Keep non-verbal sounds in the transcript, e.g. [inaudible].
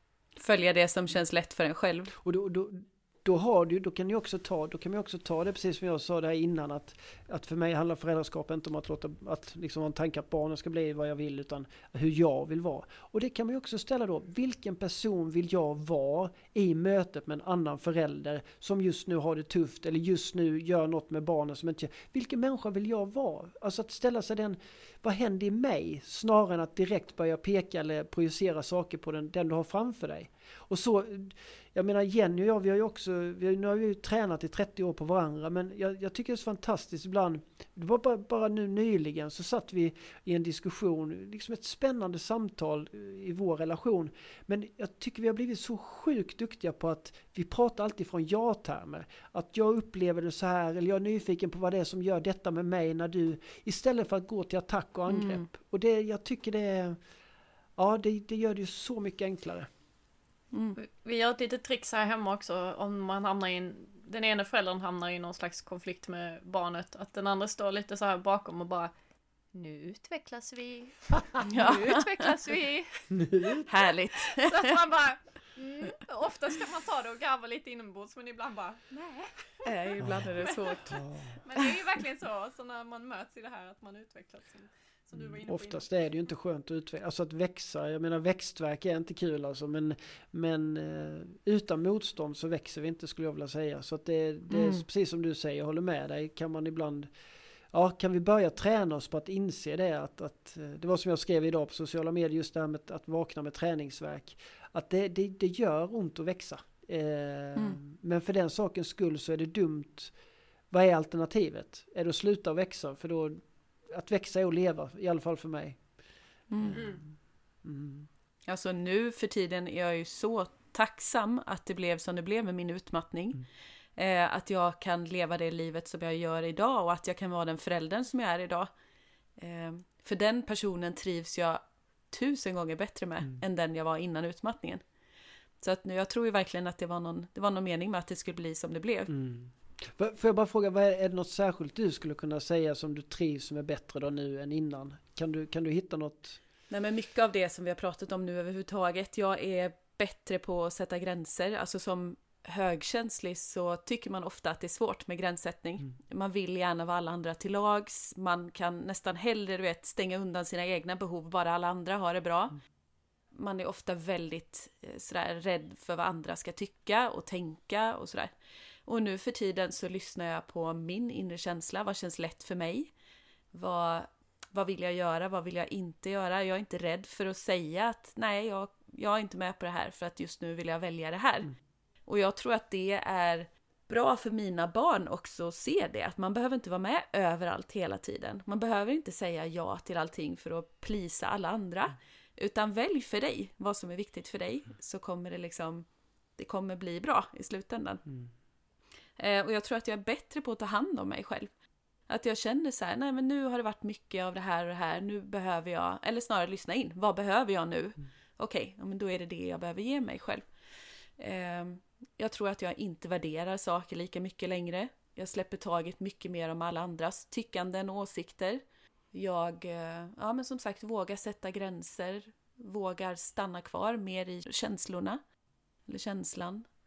Följa det som känns lätt för en själv. Och då, då, då, har du, då kan du också ta, då kan man också ta det precis som jag sa där innan att, att för mig handlar föräldraskap inte om att låta, att liksom ha en tanke att barnen ska bli vad jag vill utan hur jag vill vara. Och det kan man ju också ställa då, vilken person vill jag vara i mötet med en annan förälder som just nu har det tufft eller just nu gör något med barnen som inte Vilken människa vill jag vara? Alltså att ställa sig den, vad händer i mig? Snarare än att direkt börja peka eller projicera saker på den, den du har framför dig. Och så jag menar Jenny och jag, vi har ju också, vi har, nu har vi ju tränat i 30 år på varandra, men jag, jag tycker det är så fantastiskt ibland. Det var bara, bara, nu nyligen så satt vi i en diskussion, liksom ett spännande samtal i vår relation. Men jag tycker vi har blivit så sjukt duktiga på att vi pratar alltid från ja-termer. Att jag upplever det så här, eller jag är nyfiken på vad det är som gör detta med mig när du, istället för att gå till attack och angrepp. Mm. Och det, jag tycker det är, ja det, det gör det ju så mycket enklare. Mm. Vi gör ett litet tricks här hemma också om man hamnar i en, den ena föräldern hamnar i någon slags konflikt med barnet. Att den andra står lite så här bakom och bara nu utvecklas vi. [laughs] Nu utvecklas vi. Härligt. Så att man bara mm, Oftast kan man ta det och garva lite inombords men ibland bara nej. Nej, ibland är det svårt. [laughs] Men det är ju verkligen så, så när man möts i det här att man utvecklas. Som du var inne på Oftast innan. är det ju inte skönt att utveckla, alltså att växa. Jag menar växtverk är inte kul alltså. Men, men eh, utan motstånd så växer vi inte skulle jag vilja säga. Så att det, det mm. är precis som du säger, jag håller med dig. Kan man ibland Ja, kan vi börja träna oss på att inse det att, att eh, det var som jag skrev idag på sociala medier just det här med att vakna med träningsverk. Att det, det, det gör ont att växa. Eh, mm. Men för den sakens skull så är det dumt. Vad är alternativet? Är det att sluta växa? För då, att växa att leva, i alla fall för mig. Mm. Mm. mm. Alltså nu för tiden är jag ju så tacksam att det blev som det blev med min utmattning. Mm. Eh, att jag kan leva det livet som jag gör idag och att jag kan vara den föräldern som jag är idag. Eh, för den personen trivs jag tusen gånger bättre med mm. än den jag var innan utmattningen. Så att nu, jag tror ju verkligen att det var någon, det var någon mening med att det skulle bli som det blev. Mm. Får jag bara fråga, vad är, är det något särskilt du skulle kunna säga som du trivs med bättre då nu än innan? Kan du, kan du hitta något? Nej men mycket av det som vi har pratat om nu överhuvudtaget. Jag är bättre på att sätta gränser. Alltså som högkänslig så tycker man ofta att det är svårt med gränssättning. Mm. Man vill gärna vara alla andra till lags. Man kan nästan hellre du vet, stänga undan sina egna behov, bara alla andra har det bra. Mm. Man är ofta väldigt eh, sådär rädd för vad andra ska tycka och tänka och sådär. Och nu för tiden så lyssnar jag på min inre känsla. Vad känns lätt för mig? Vad, vad vill jag göra? Vad vill jag inte göra? Jag är inte rädd för att säga att nej, jag, jag är inte med på det här för att just nu vill jag välja det här. Mm. Och jag tror att det är bra för mina barn också att se det, att man behöver inte vara med överallt hela tiden. Man behöver inte säga ja till allting för att plisa alla andra, mm. utan välj för dig vad som är viktigt för dig, så kommer det liksom, det kommer bli bra i slutändan. Mm. Eh, och jag tror att jag är bättre på att ta hand om mig själv. Att jag känner så här, nej men nu har det varit mycket av det här och det här, nu behöver jag, eller snarare lyssna in, vad behöver jag nu? Mm. okej, ja, då är det det jag behöver ge mig själv. Eh, jag tror att jag inte värderar saker lika mycket längre. Jag släpper taget mycket mer om alla andras tyckanden och åsikter. Jag, eh, ja men som sagt, vågar sätta gränser, vågar stanna kvar mer i känslorna, eller känslan.